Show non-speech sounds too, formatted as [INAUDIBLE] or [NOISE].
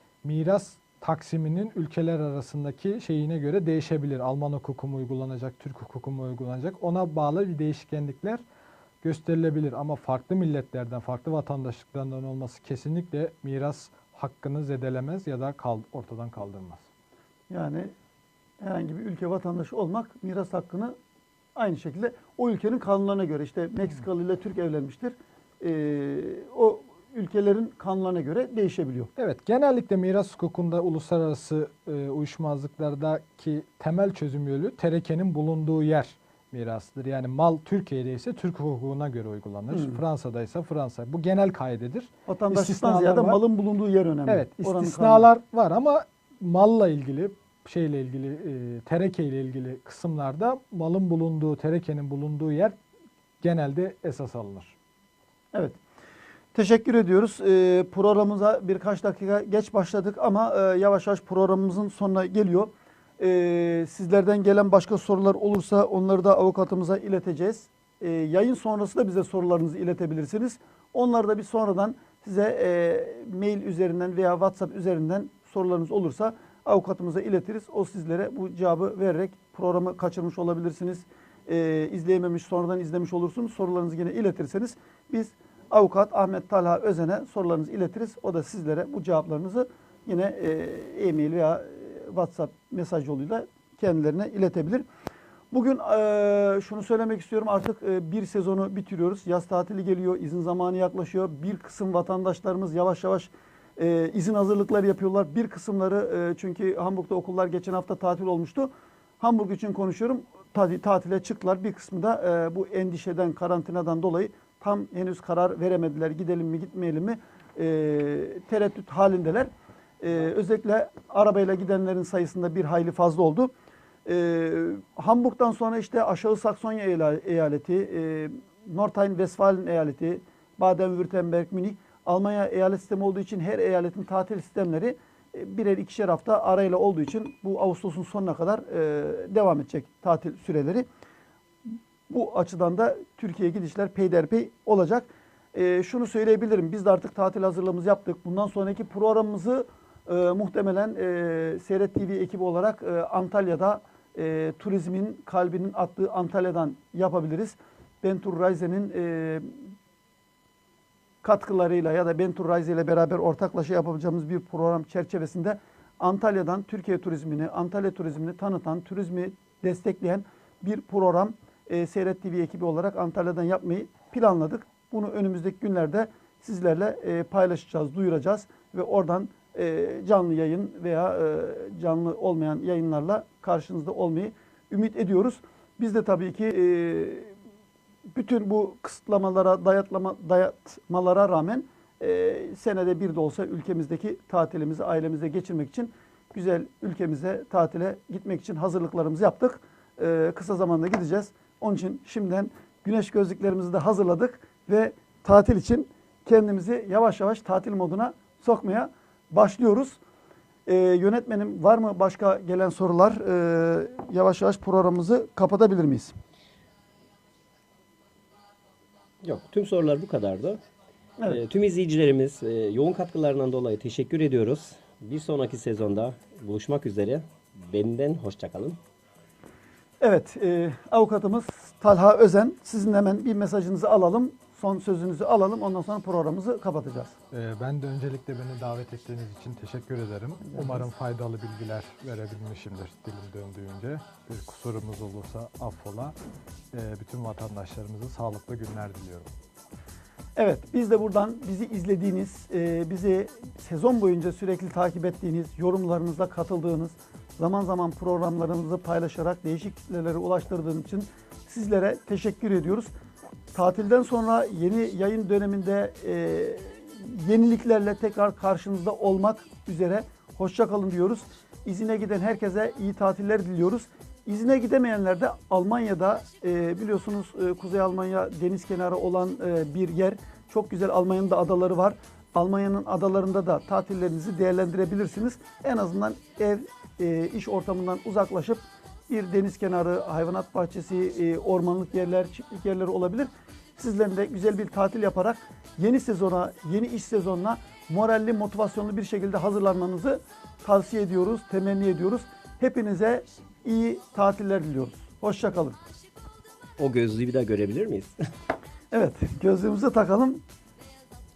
miras taksiminin ülkeler arasındaki şeyine göre değişebilir. Alman hukuku mu uygulanacak, Türk hukuku mu uygulanacak ona bağlı bir değişkenlikler gösterilebilir. Ama farklı milletlerden, farklı vatandaşlıklardan olması kesinlikle miras hakkını zedelemez ya da kal- ortadan kaldırmaz. yani herhangi bir ülke vatandaşı olmak miras hakkını aynı şekilde o ülkenin kanunlarına göre işte Meksikalı ile Türk evlenmiştir. Ee, o ülkelerin kanunlarına göre değişebiliyor. Evet, genellikle miras hukukunda uluslararası e, uyuşmazlıklardaki temel çözüm yolu terekenin bulunduğu yer mirasıdır. Yani mal Türkiye'de ise Türk hukukuna göre uygulanır. Hmm. Fransa'da ise Fransa. Bu genel kaidedir. Vatandaşlıktan ziyade var. malın bulunduğu yer önemli. Evet, istisnalar var ama malla ilgili şeyle ilgili e, tereke ile ilgili kısımlarda malın bulunduğu, terekenin bulunduğu yer genelde esas alınır. Evet. Teşekkür ediyoruz. Ee, programımıza birkaç dakika geç başladık ama e, yavaş yavaş programımızın sonuna geliyor. Ee, sizlerden gelen başka sorular olursa onları da avukatımıza ileteceğiz. Ee, yayın sonrası da bize sorularınızı iletebilirsiniz. Onları da bir sonradan size e, mail üzerinden veya WhatsApp üzerinden sorularınız olursa avukatımıza iletiriz. O sizlere bu cevabı vererek programı kaçırmış olabilirsiniz. Ee, izleyememiş, sonradan izlemiş olursunuz. Sorularınızı yine iletirseniz biz avukat Ahmet Talha Özen'e sorularınızı iletiriz. O da sizlere bu cevaplarınızı yine e, e-mail veya e, WhatsApp mesaj yoluyla kendilerine iletebilir. Bugün eee, şunu söylemek istiyorum artık bir sezonu bitiriyoruz. Yaz tatili geliyor, izin zamanı yaklaşıyor. Bir kısım vatandaşlarımız yavaş yavaş izin hazırlıkları yapıyorlar. Bir kısımları çünkü Hamburg'da okullar geçen hafta tatil olmuştu. Hamburg için konuşuyorum. Tati- tatile çıktılar. Bir kısmı da bu endişeden, karantinadan dolayı tam henüz karar veremediler. Gidelim mi, gitmeyelim mi? Eee, tereddüt halindeler. Eee, özellikle arabayla gidenlerin sayısında bir hayli fazla oldu. Ee, Hamburg'dan sonra işte Aşağı Saksonya eyaleti, e, Nordrhein-Westfalen eyaleti, Baden-Württemberg, Münih, Almanya eyalet sistemi olduğu için her eyaletin tatil sistemleri e, birer ikişer hafta arayla olduğu için bu Ağustos'un sonuna kadar e, devam edecek tatil süreleri. Bu açıdan da Türkiye'ye gidişler peyderpey olacak. E, şunu söyleyebilirim. Biz de artık tatil hazırlığımızı yaptık. Bundan sonraki programımızı e, muhtemelen e, Seyret TV ekibi olarak e, Antalya'da e, turizmin kalbinin attığı Antalya'dan yapabiliriz. Bentur Reise'nin e, katkılarıyla ya da Bentur Reise ile beraber ortaklaşa yapabileceğimiz bir program çerçevesinde Antalya'dan Türkiye turizmini, Antalya turizmini tanıtan, turizmi destekleyen bir program e, Seyret TV ekibi olarak Antalya'dan yapmayı planladık. Bunu önümüzdeki günlerde sizlerle e, paylaşacağız, duyuracağız ve oradan e, canlı yayın veya e, canlı olmayan yayınlarla karşınızda olmayı ümit ediyoruz. Biz de tabii ki e, bütün bu kısıtlamalara, dayatlama, dayatmalara rağmen e, senede bir de olsa ülkemizdeki tatilimizi ailemizle geçirmek için güzel ülkemize tatile gitmek için hazırlıklarımızı yaptık. E, kısa zamanda gideceğiz. Onun için şimdiden güneş gözlüklerimizi de hazırladık ve tatil için kendimizi yavaş yavaş tatil moduna sokmaya başlıyoruz. E, yönetmenim var mı başka gelen sorular? E, yavaş yavaş programımızı kapatabilir miyiz? Yok, tüm sorular bu kadardı. Evet. Ee, tüm izleyicilerimiz e, yoğun katkılarından dolayı teşekkür ediyoruz. Bir sonraki sezonda buluşmak üzere. Benden hoşçakalın. Evet, e, avukatımız Talha Özen. Sizin hemen bir mesajınızı alalım, son sözünüzü alalım. Ondan sonra programımızı kapatacağız. Ee, Ben de öncelikle beni davet ettiğiniz için teşekkür ederim. Umarım faydalı bilgiler verebilmişimdir dilim döndüğünce. Bir kusurumuz olursa affola. Ee, Bütün vatandaşlarımıza sağlıklı günler diliyorum. Evet, biz de buradan bizi izlediğiniz, e, bizi sezon boyunca sürekli takip ettiğiniz, yorumlarınıza katıldığınız, zaman zaman programlarımızı paylaşarak değişik kitlelere ulaştırdığınız için sizlere teşekkür ediyoruz. Tatilden sonra yeni yayın döneminde e, yeniliklerle tekrar karşınızda olmak üzere hoşça kalın diyoruz. İzine giden herkese iyi tatiller diliyoruz. İzine gidemeyenler de Almanya'da e, biliyorsunuz e, Kuzey Almanya deniz kenarı olan e, bir yer. Çok güzel Almanya'nın da adaları var. Almanya'nın adalarında da tatillerinizi değerlendirebilirsiniz. En azından ev, e, iş ortamından uzaklaşıp bir deniz kenarı, hayvanat bahçesi, e, ormanlık yerler, çiftlik yerleri olabilir. Sizlerin de güzel bir tatil yaparak yeni sezona, yeni iş sezonuna moralli, motivasyonlu bir şekilde hazırlanmanızı tavsiye ediyoruz, temenni ediyoruz. Hepinize iyi tatiller diliyoruz. Hoşça kalın. O gözlüğü bir daha görebilir miyiz? [LAUGHS] Evet, gözlüğümüzü takalım.